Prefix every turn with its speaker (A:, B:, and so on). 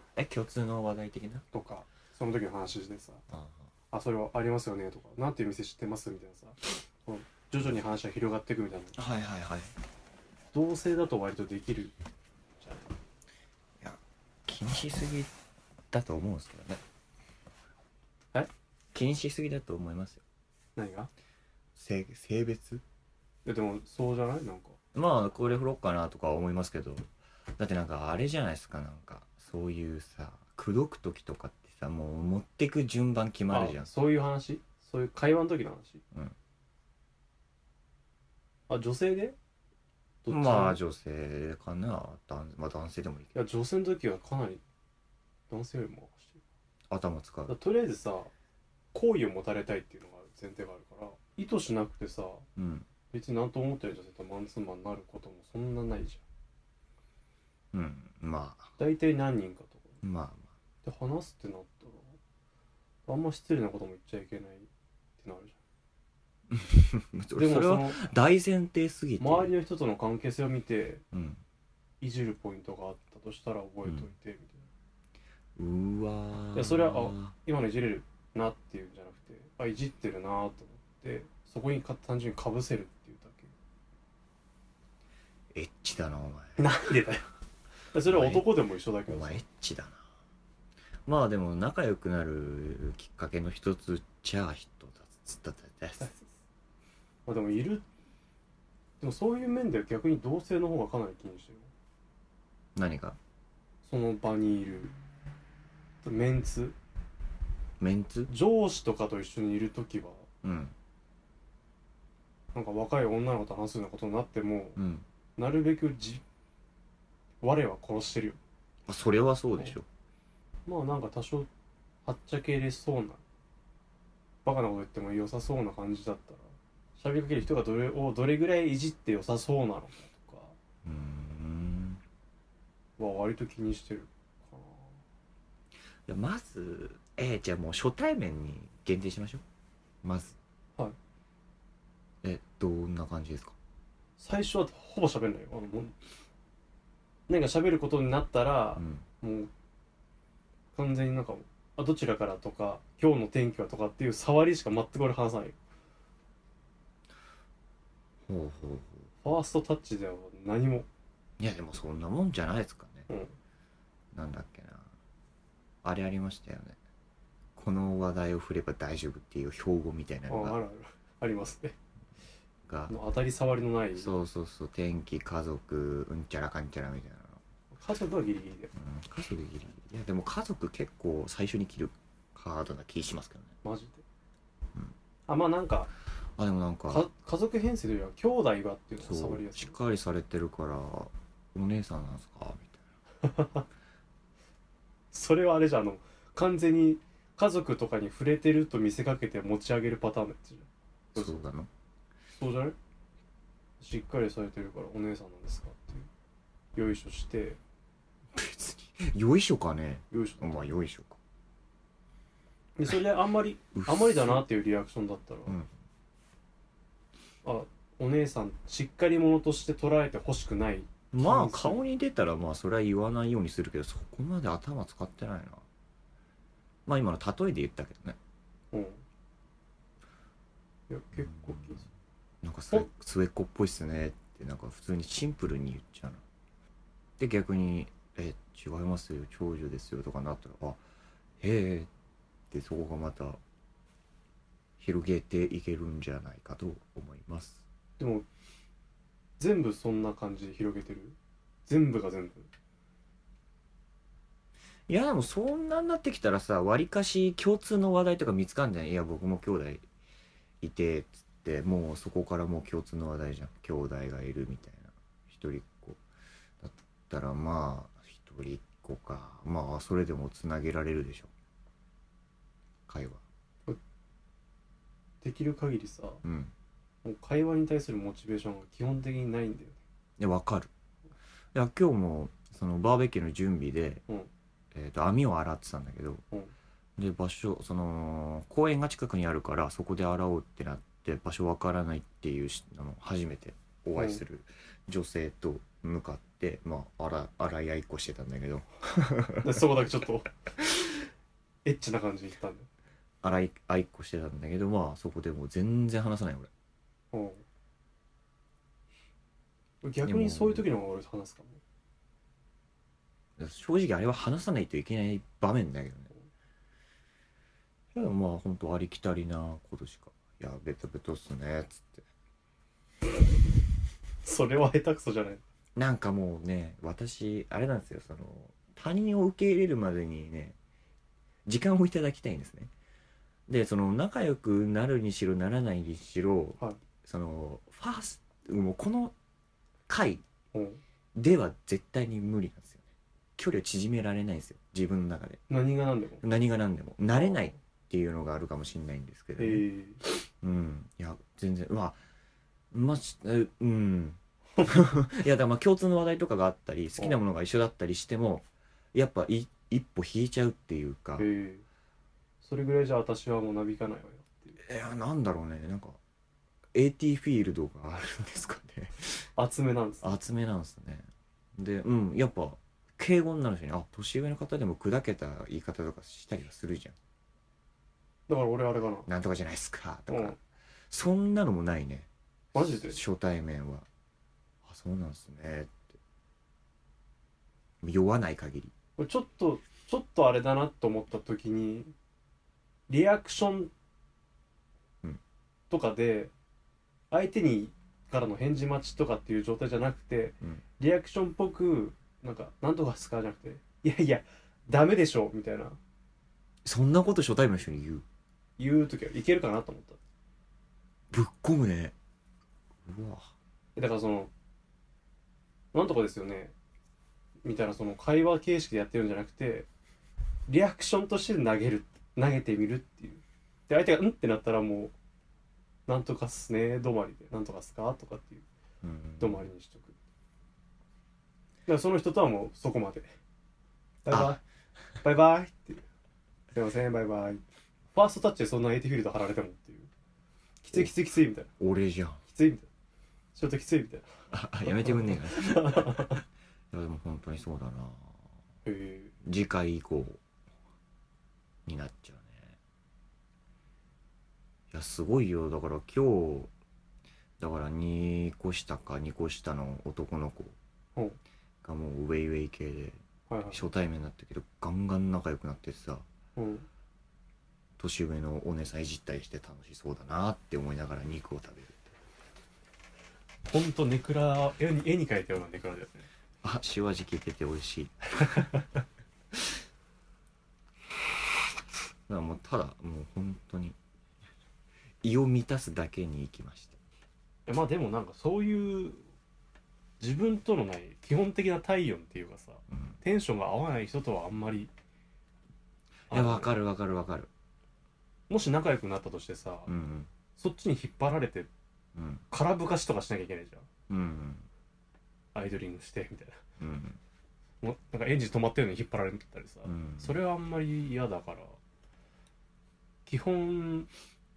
A: え共通の話題的な
B: とかその時の話でさ
A: あ
B: 「あそれはありますよね」とか「なんていう店知ってます?」みたいなさこう徐々に話が広がっていくみたいな
A: あはいはいはい
B: 同性だと割とできるじゃん
A: 気にしすぎだと思うんですけどね
B: え
A: 気にしすぎだと思いますよ
B: 何が
A: 性性別
B: いやでもそうじゃないなんか
A: まあこれ振ろうかなとか思いますけどだってなんかあれじゃないですかなんかそういうさ口説く時とかってさもう持ってく順番決まるじゃん
B: あそういう話そういう会話の時の話
A: うん
B: あ女性でどっち
A: まあ女性かな男まあ男性でもいいけ
B: い
A: ど
B: や女性の時はかなり男性よりもしてる
A: 頭使
B: だから
A: う
B: とりあえずさ好意を持たれたいっていうのが前提があるから意図しなくてさ
A: うん
B: 別に何とも思ってる女性とマンツーマンになることもそんなないじ
A: うんまあ
B: ゃん大体何人かとか
A: まあ
B: で話すってなったらあんま失礼なことも言っちゃいけないってなるじ
A: まあ
B: ゃんでも
A: それ
B: そ
A: は
B: の
A: 大前提すぎて
B: 周りの人との関係性を見て
A: うん
B: いじるポイントがあったとしたら覚えといてみたいな、
A: うーわー
B: いやそれはあ今のいじれるなっていうんじゃなくてあいじってるなと思ってそこにか単純にかぶせるっていうだ
A: エッチだなお前
B: けなんでだよ それは男でも一緒だけ
A: お
B: どさ
A: 前エッチだなまあでも仲良くなるきっかけの一つっちゃあ一つだったです
B: まあでもいるでもそういう面では逆に同性の方がかなり気にしてる
A: 何か
B: その場にいるメンツ
A: メンツ
B: 上司とかと一緒にいる時は
A: うん
B: なんか若い女の子と話すようなことになっても
A: うん
B: なるべくじ我は殺してるよ
A: あそれはそうでしょ
B: まあなんか多少はっちゃけれそうなバカなこと言っても良さそうな感じだったら喋りかける人がどれをどれぐらいいじって良さそうなのかとか
A: うーん
B: は割と気にしてるか
A: いやまずえー、じゃあもう初対面に限定しましょうまず
B: はい
A: えどんな感じですか
B: な最初はほぼ喋んないよあのもうなんか喋ることになったら
A: う、ん
B: もう完全になんかあどちらからとか今日の天気はとかっていう触りしか全く俺話さない
A: ほうほうほ
B: ファーストタッチでは何も、
A: ういやでもそんなもんじゃないですかね
B: うん、
A: なんだっけなあれありましたよねこの話題を振れば大丈夫っていう標語みたいな
B: あ
A: の
B: ある
A: が
B: あるありますね
A: が
B: あの当たり障りのない
A: そうそうそう天気家族うんちゃらかんちゃらみたいなの、
B: 家族はギリギリで
A: うん、家族ギリギリいやでも家族結構最初に切るかハードな気しますけどね
B: マジで、
A: うん
B: あまあなんか
A: あでもなん
B: か
A: か
B: 家族編成というよりは兄弟がっていうの
A: そ
B: が触
A: う
B: りやす
A: し
B: い
A: っかりされてるからお姉さんなんすかみたい
B: それはあれじゃんあの完全に家族とかに触れてると見せかけて持ち上げるパターンのやつじゃ
A: なんそうだな
B: そうじゃないしっかりされてるからお姉さんなんですかっていうよいしょして
A: 別によいしょかね
B: よいしょ
A: まあよいしょか
B: でそれであんまり
A: うっす
B: あまりだなっていうリアクションだったら、
A: うん
B: あお姉さんしっかり者として捉えてほしくない
A: まあ
B: そうそう
A: 顔に出たらまあそれは言わないようにするけどそこまで頭使ってないなまあ今の例えで言ったけどね
B: うんいや結構気にす
A: なんか末末っ子っぽいっすねってなんか普通にシンプルに言っちゃうなで逆に「え違いますよ長女ですよ」とかなったら「あへえ」ってそこがまた広げていけるんじゃないかと思います
B: るでも全部そんな感じで広げてる全部が全部
A: いやでもそんなになってきたらさわりかし共通の話題とか見つかんじゃんいや僕も兄弟いてっつってもうそこからもう共通の話題じゃん兄弟がいるみたいな一人っ子だったらまあ一人っ子かまあそれでもつなげられるでしょ会話
B: できる限りさ
A: うん
B: もう会話に対するモチベーションが基本的にないんだよね
A: でわかるいや今日もそのバーベキューの準備で、
B: うん
A: えー、と網を洗ってたんだけど、
B: うん
A: で場所その公園が近くにあるからそこで洗おうってなって場所わからないっていうしあの初めてお会いする女性と向かって、まあ洗洗い合いっこしてたんだけど
B: でそこだけちょっと エッチな感じで言ったんだよ
A: 洗い合いっこしてたんだけどまあそこでもう全然話さない俺
B: うん逆にそういう時の方が俺話すかも
A: 正直あれは話さないといけない場面だけどねでもまあ本当ありきたりなことしか「いやベトベトっすね」っつって
B: それは下手くそじゃない
A: なんかもうね私あれなんですよその他人を受け入れるまでにね時間をいただきたいんですねでその仲良くなるにしろならないにしろ、
B: はい
A: そのファーストもうこの回
B: うん
A: では絶対に無理なんですよね距離を縮められないんですよ自分の中で
B: 何が何でも
A: 何が何でも慣れないっていうのがあるかもしれないんですけど、
B: え
A: ね
B: ー、
A: うんいや全然まあましえうん いやだからまあ共通の話題とかがあったり好きなものが一緒だったりしてもやっぱい一歩引いちゃうっていうか
B: えー、それぐらいじゃ私はもうなびかないわよっていう
A: いやなんだろうねなんか AT フィールドがあるんですかね
B: 厚めなんです
A: 厚めなんですねでうんやっぱ敬語になるしねあ年上の方でも砕けた言い方とかしたりはするじゃん
B: だから俺あれかな
A: なんとかじゃないっすかとか、
B: うん
A: そんなのもないね
B: マジで
A: 初対面はあそうなんすねって酔わない限り
B: これちょっとちょっとあれだなと思った時にリアクション
A: うん
B: とかで相手にからの返事待ちとかっていう状態じゃなくて、
A: うん
B: リアクションっぽくなんか「なんとかっすか?」じゃなくて「いやいやダメでしょ」みたいな
A: そんなこと初対面の人に言う
B: 言う時はいけるかなと思った
A: ぶっ込むねうわ
B: えだからその「なんとかですよね」みたいなその会話形式でやってるんじゃなくてリアクションとして投げる投げてみるっていうで相手が「うん?」ってなったらもう「なんとかっすね」止まりで「なんとかっすか?」とかっていう
A: うん
B: 止まりにしとくだからその人とはもうそこまでバイバ
A: あ
B: イバイバイっていうすいませんバイバイファーストタッチでそんなエイティフィールド貼られてもっていうきついきついきついみたいな
A: 俺じゃん
B: きついみたいなちょっときついみたいな
A: ああやめてくんねえかな いやでも本当にそうだな
B: へえ
A: 次回以降になっちゃうねいやすごいよだから今日だから2個下か2個下の男の子
B: ほう
A: がもうウェイウェイ系で
B: はいはい
A: 初対面だったけどガンガン仲良くなってさ
B: うん
A: 年上のお姉さんいじったりして楽しそうだなって思いながら肉を食べる
B: ほんとネクラ絵に絵に描いたようなネクラですね
A: あ塩 味効いてて美味しいからもうただもう本当に胃を満たすだけに行きました
B: えまあでもなんかそういう自分とのない基本的な体温っていうかさ
A: うん
B: テンションが合わない人とはあんまり
A: いやわかるわかるわかる
B: もし仲良くなったとしてさ、
A: うん
B: そっちに引っ張られて
A: うん
B: 空ぶかしとかしなきゃいけないじ
A: うんうん
B: ゃんアイドリングしてみたい
A: うん
B: なもうなんかエンジン止まったように引っ張られたりさ、
A: うん
B: それはあんまり嫌だから基本